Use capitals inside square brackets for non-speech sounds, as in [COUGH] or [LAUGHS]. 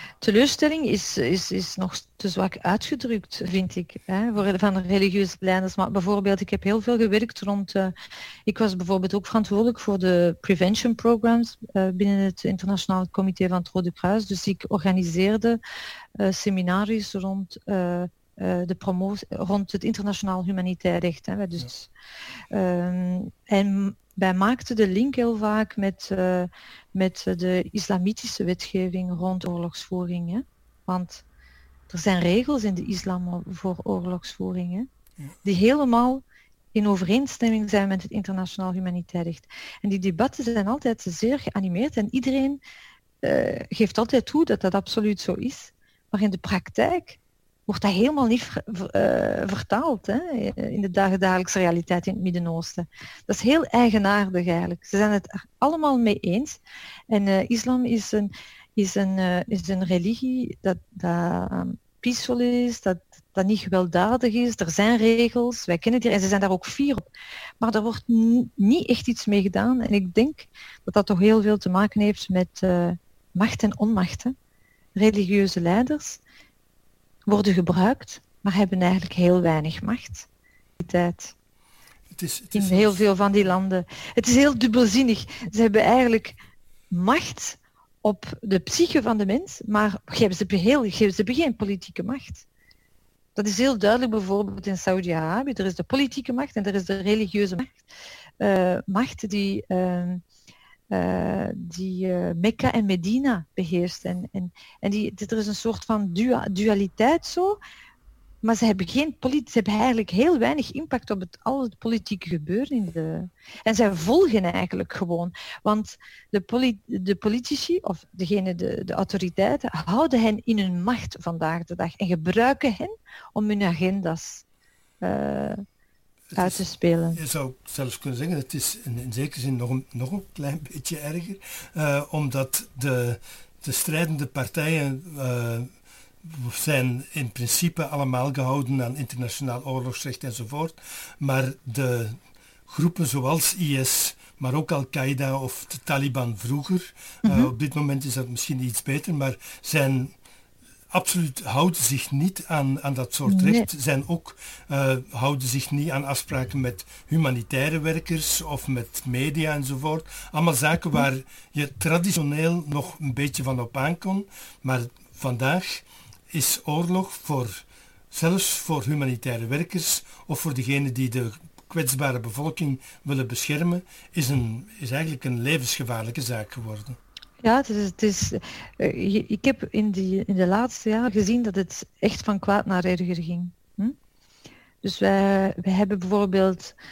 teleurstelling is, is, is nog te zwak uitgedrukt, vind ik, hè, voor, van religieuze leiders. Maar bijvoorbeeld, ik heb heel veel gewerkt rond... Uh, ik was bijvoorbeeld ook verantwoordelijk voor de prevention programs uh, binnen het Internationaal Comité van het Rode Kruis. Dus ik organiseerde uh, seminaries rond... de promotie rond het internationaal humanitair recht. Hè. Dus, ja. um, en wij maakten de link heel vaak met, uh, met de islamitische wetgeving rond oorlogsvoering. Hè? Want er zijn regels in de islam voor oorlogsvoering hè? die helemaal in overeenstemming zijn met het internationaal humanitair recht. En die debatten zijn altijd zeer geanimeerd en iedereen uh, geeft altijd toe dat dat absoluut zo is. Maar in de praktijk wordt dat helemaal niet uh, vertaald hè, in de dagelijkse realiteit in het Midden-Oosten. Dat is heel eigenaardig eigenlijk. Ze zijn het allemaal mee eens. En uh, islam is een, is een, uh, is een religie dat, dat um, is, dat, dat niet gewelddadig is. Er zijn regels, wij kennen die en ze zijn daar ook fier op. Maar er wordt niet echt iets mee gedaan. En ik denk dat dat toch heel veel te maken heeft met macht en onmacht. Religieuze leiders worden gebruikt, maar hebben eigenlijk heel weinig macht. Tijd. Het is, het is in heel veel van die landen. Het is heel dubbelzinnig. Ze hebben eigenlijk macht op de psyche van de mens, maar geven ze, heel, geven ze geen politieke macht. Dat is heel duidelijk bijvoorbeeld in Saudi-Arabië. Er is de politieke macht en er is de religieuze macht. macht die, ehm, die Mekka en Medina beheerst. En, en, en die, er is een soort van dualiteit zo, maar ze hebben, geen ze hebben eigenlijk heel weinig impact op het, al het politieke gebeuren. In de... En zij volgen eigenlijk gewoon. Want de, de politici, of degene, de, de autoriteiten, houden hen in hun macht vandaag de dag. En gebruiken hen om hun agenda's uh, uit te spelen. Je zou zelfs kunnen zeggen, het is in, in zekere zin nog een, nog een klein [LAUGHS] beetje erger. Uh, omdat de, de strijdende partijen... Uh, zijn in principe allemaal gehouden aan internationaal oorlogsrecht enzovoort. Maar de groepen zoals IS, maar ook Al-Qaeda of de Taliban vroeger, mm op dit moment is dat misschien iets beter, maar zijn absoluut houden zich niet aan, aan dat soort recht. Zijn ook, uh, houden zich niet aan afspraken met humanitaire werkers of met media enzovoort. Allemaal zaken waar je traditioneel nog een beetje van op aankon. Maar vandaag is oorlog voor, zelfs voor humanitaire werkers of voor degenen die de kwetsbare bevolking willen beschermen, is, een, is eigenlijk een levensgevaarlijke zaak geworden. Ja, het is, het is, uh, ik heb in, die, in de laatste jaren gezien dat het echt van kwaad naar erger ging. Hm? Dus wij, wij hebben bijvoorbeeld,